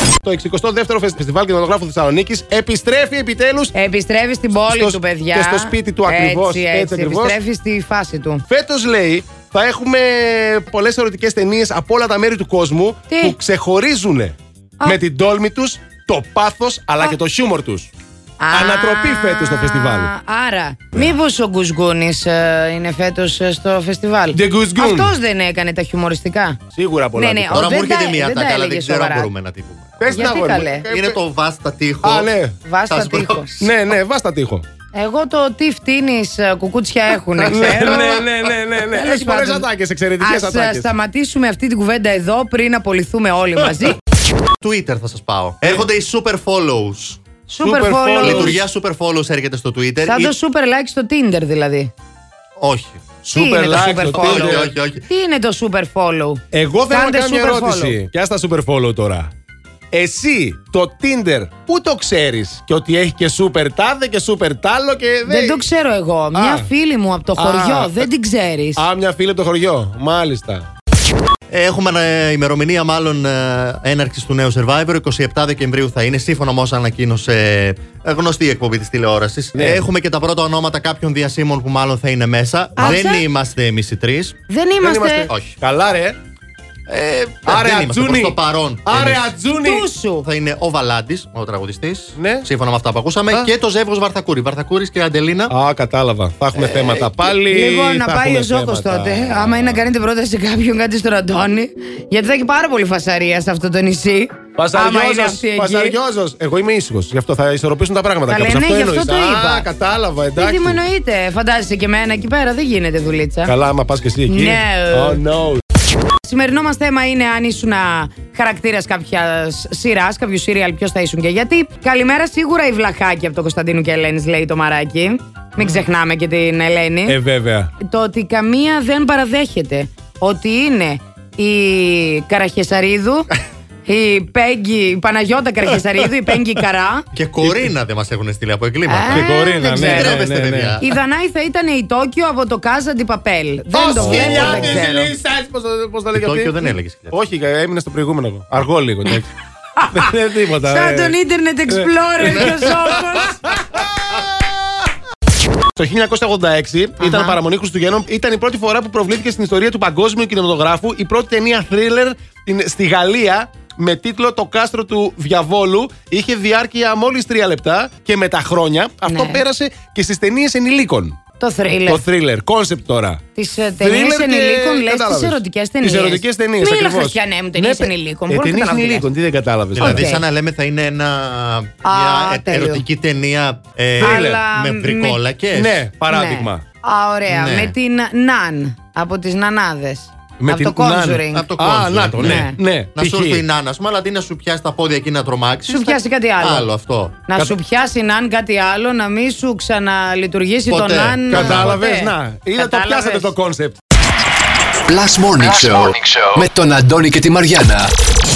Το 62ο Φεστιβάλ Κινηματογράφου Θεσσαλονίκη επιστρέφει επιτέλου. Επιστρέφει στην πόλη Στο- του, παιδιά. και στο σπίτι του ακριβώς, Έτσι, έτσι έτσι. ακριβώς. Επιστρέφει στη φάση του. Φέτο λέει θα έχουμε πολλέ ερωτικέ ταινίε από όλα τα μέρη του κόσμου Τι? που ξεχωρίζουν με την τόλμη του, το πάθο αλλά Α. και το χιούμορ του. Α, Ανατροπή φέτος στο φεστιβάλ. Άρα, μήπως ο Γκουσγούνη είναι φέτος ε, στο φεστιβάλ. The Γκουσγούν. Αυτός δεν έκανε τα χιουμοριστικά. Σίγουρα πολλά. Ναι, ναι, του. ο- Τώρα μου δεν έρχεται τα- μία δεν τα τα καλά, δεν έλεγε ξέρω αν σοβαρά. μπορούμε να τη πούμε. Πες την γιατί αγόρι μου. καλέ. Ε, Είναι πε- το βάστα τείχο. Α, ναι. Βάστα Σας τείχο. μπρο- Ναι, ναι, βάστα τείχο. Εγώ το τι φτύνει κουκούτσια έχουν, Ναι, ξέρω. ναι, ναι, ναι, ναι, ναι. Τέλος Έχει πολλέ πάντων. ατάκε, εξαιρετικέ Ας ε, ατάκε. σταματήσουμε αυτή την κουβέντα εδώ πριν απολυθούμε όλοι μαζί. Twitter θα σας πάω. Έρχονται οι super follows. Super Super follows. follow. Λειτουργία super follows έρχεται στο Twitter. Σαν Ή- το super like στο Tinder δηλαδή. Όχι. είναι το like super στο follow? Όχι, Twitter. όχι, όχι. Τι είναι το super follow. Εγώ θέλω να Κάντε κάνω μια super ερώτηση. Κι ας τα super follow τώρα. Εσύ το Tinder, πού το ξέρει και ότι έχει και super τάδε και super τάλο και. Δεν το ξέρω εγώ. Μια φίλη μου από το Α. χωριό. Δεν την ξέρει. Α, μια φίλη από το χωριό. Μάλιστα. Έχουμε ε, ημερομηνία μάλλον ε, έναρξης του νέου Survivor. 27 Δεκεμβρίου θα είναι, σύμφωνα με όσα ανακοίνωσε ε, γνωστή εκπομπή της τηλεόρασης. Ναι. Έχουμε και τα πρώτα ονόματα κάποιων διασύμων που μάλλον θα είναι μέσα. Άτσα. Δεν είμαστε εμείς οι τρεις. Δεν είμαστε. Όχι. Καλά, ρε. Ε, Άρε δεν είμαστε προς Ατζούνι. το παρόν. Άρε εμείς. Ατζούνι. Του σου. Θα είναι ο Βαλάντη, ο τραγουδιστή. Ναι. Σύμφωνα με αυτά που ακούσαμε. Α. Και το ζεύγο Βαρθακούρη. Βαρθακούρη και Αντελίνα. Α, κατάλαβα. Θα Ε, έχουμε θέματα πάλι. Λοιπόν, να θα πάει έχουμε ο Ζώκο θέματα. τότε. ε, Άμα είναι να κάνετε πρόταση σε κάποιον κάτι στον Αντώνη. Γιατί θα έχει πάρα πολύ φασαρία σε αυτό το νησί. Άμα είναι Πασαριόζος, αυτή εκεί. Πασαριόζος. Εγώ είμαι ήσυχο. Γι' αυτό θα ισορροπήσουν τα πράγματα. Τα κάπως. λένε, αυτό ναι, γι' αυτό εννοείς. το Α, είπα. κατάλαβα, Τι εντάξει. μου εννοείτε. Φαντάζεσαι και εμένα εκεί πέρα. Δεν γίνεται δουλίτσα. Καλά, άμα πα και εσύ εκεί. Ναι. Oh, no. Σημερινό μα θέμα είναι αν ήσουν χαρακτήρα κάποια σειρά, κάποιου σύριαλ, ποιο θα ήσουν και γιατί. Καλημέρα, σίγουρα η Βλαχάκη από το Κωνσταντίνου και Ελένη, λέει το μαράκι. Μην ξεχνάμε και την Ελένη. Mm. Ε, βέβαια. Το ότι καμία δεν παραδέχεται ότι είναι η Καραχεσαρίδου, η Πέγγι, η Παναγιώτα Καραχεσαρίδου, η Πέγγι Καρά. Και Κορίνα δεν μα έχουν στείλει από Α, εγκλήματα. Και Κορίνα, δεν ναι, ξέρω. ναι, ναι, Τρέπεστε, ναι. παιδιά. Η Δανάη θα ήταν η Τόκιο από το Κάζα Ντιπαπέλ. Δεν το Πώς βλέπω, χιλιάδες δεν ξέρω. λύσεις, πώς το- Πώς τα λέγε Η αυτή. Τόκιο δεν έλεγε χιλιάδες. Όχι, έμεινα στο προηγούμενο εγώ. Αργό λίγο, εντάξει. Δεν είναι τίποτα. Σαν ε. τον Internet Explorer και ο Ζώκος. Το 1986 ήταν παραμονή Χριστουγέννων. Ήταν η πρώτη φορά που προβλήθηκε στην ιστορία του παγκόσμιου κινηματογράφου η πρώτη ταινία thriller στην- στη Γαλλία με τίτλο Το κάστρο του Διαβόλου. Είχε διάρκεια μόλι τρία λεπτά και με τα χρόνια αυτό Ναι. πέρασε και στι ταινίε ενηλίκων. Το thriller. Το thriller, κόνσεπτ τώρα. Τις, ε, ταινίες Thriller και- ενηλίκων, λες, τις κατάλαβες. ερωτικές ταινίες. Τις ερωτικές ταινίες, Μη ακριβώς. λαχταριανέ μου, ταινίες Ναι, ενηλίκων. Ε, Μπορώ να ταινίες καταλάβω τι λες. ενηλίκων, τι δεν κατάλαβες. Δηλαδή, Οκ. σαν να λέμε θα είναι ένα, μια ε- τέλειο. ερωτική ταινία ε, Αλλά με με- βρικόλακε. Ναι, παράδειγμα. Ναι. Α, ωραία. Ναι. Με την Ναν από τις Νανάδες. από το Nan. Conjuring. Από το Α, Conjuring, να το, ναι. ναι. ναι. Να σου π.χ. έρθει η νάνα σου, αλλά αντί να σου πιάσει τα πόδια εκεί να τρομάξει. Σου πιάσει κάτι άλλο. Άλλο αυτό. Να Κατα- σου πιάσει Ναν κάτι άλλο, να μη σου ξαναλειτουργήσει Ποτέ. το Ναν. Κατάλαβες, ποτέ. να. Είδα το Κατάλαβες. πιάσατε το κόνσεπτ. Plus Morning, Show, με τον Αντώνη και τη Μαριάνα.